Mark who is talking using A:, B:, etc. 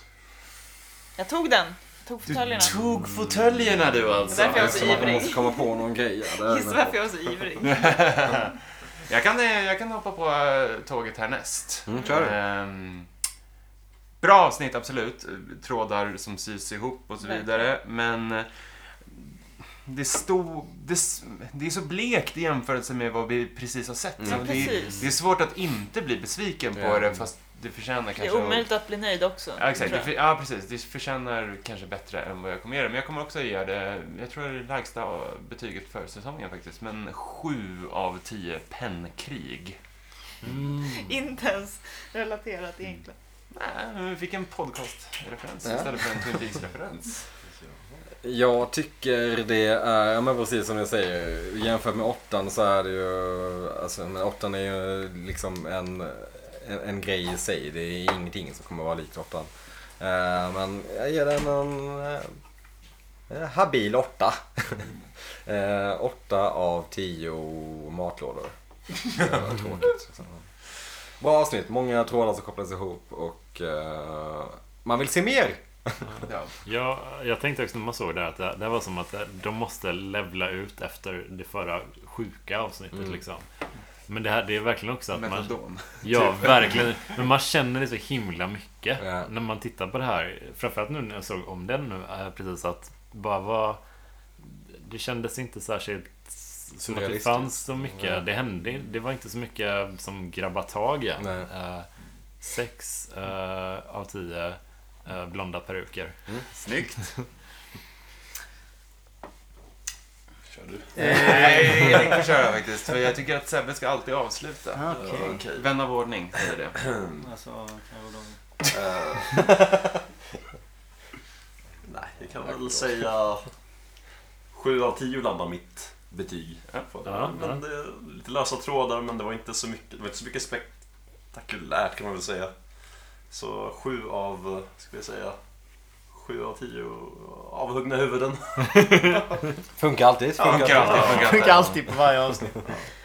A: Jag tog den. Jag tog
B: Du
A: fåtöljerna.
B: tog fåtöljerna du alltså.
A: Därför är jag så
C: Eftersom att man
A: ivrig.
C: måste komma på någon grej. ja, det är
A: Gissa
C: väl-
A: varför jag var så ivrig.
B: Mm. Jag kan, eh, jag kan hoppa på eh, tåget härnäst.
C: Mm, kör du.
B: Ehm, bra avsnitt, absolut. Trådar som sys ihop och så vidare. Men eh, det, stod, det, s- det är så blekt i jämförelse med vad vi precis har sett.
A: Ja,
B: Och det,
A: precis.
B: det är svårt att inte bli besviken på
C: Ja.
B: det, fast det förtjänar
A: Det
B: kanske
A: är omöjligt att bli nöjd också.
B: Ja, exakt.
A: tror
B: Det,
A: jag.
B: för- ja, precis. Det förtjänar kanske bättre än vad jag kommer göra. Men jag kommer också ge det, jag tror det är det lägsta betyget för säsongen faktiskt, men 7 av 10 pennkrig.
A: Inte ens relaterat egentligen.
B: Nej, Eh, men vi fick en podcastreferens
C: Ja.
B: istället för en Twin Peaks-referens.
C: Jag tycker det är, ja men precis som jag säger, jämfört med åttan så är det ju, alltså men åttan är ju liksom en, en, en grej i sig. Det är ingenting som kommer vara likt åttan. Eh, men jag ger den en eh, habil åtta. Eh, åtta av tio matlådor. Det var tråkigt. Så. Bra avsnitt, många trådar som kopplas ihop och eh, man vill se mer.
B: Ja.
D: Ja, jag tänkte också när man såg det här att det, det var som att de måste levla ut efter det förra sjuka avsnittet liksom. Men det här, det är verkligen också att man...
B: Metadon.
D: Ja, verkligen. Men man känner det så himla mycket
C: Typ. Ja.
D: när man tittar på det här. Framförallt nu när jag såg om den nu eh, precis att bara vad... Det kändes inte särskilt som att det
C: Surrealistiskt. Mm.
D: fanns så mycket. Det hände Det var inte så mycket som grabbar tag i.
C: Nej.
D: Eh, Sex eh, av tio eh, blonda peruker.
E: Snyggt! Kör du.
F: Eh.
B: Nej, jag tänker köra faktiskt. För jag tycker att Sebbe ska alltid avsluta.
F: Ah, Okej.
B: Okej. Vän av ordning säger det.
F: Alltså, kan jag då-
E: Nej, jag kan väl säga... Sju av tio landar mitt betyg. på det.
D: Ja,
E: men
D: ja.
E: det är lite lösa trådar, men det var inte så mycket, det var inte så mycket spektakulärt kan man väl säga. Så sju av, ska vi säga, sju av tio avhuggna huvuden.
C: Funkar alltid.
B: Funkar alltid,
F: Det
B: funkar
F: Funkar
B: alltid.
F: alltid på varje avsnitt.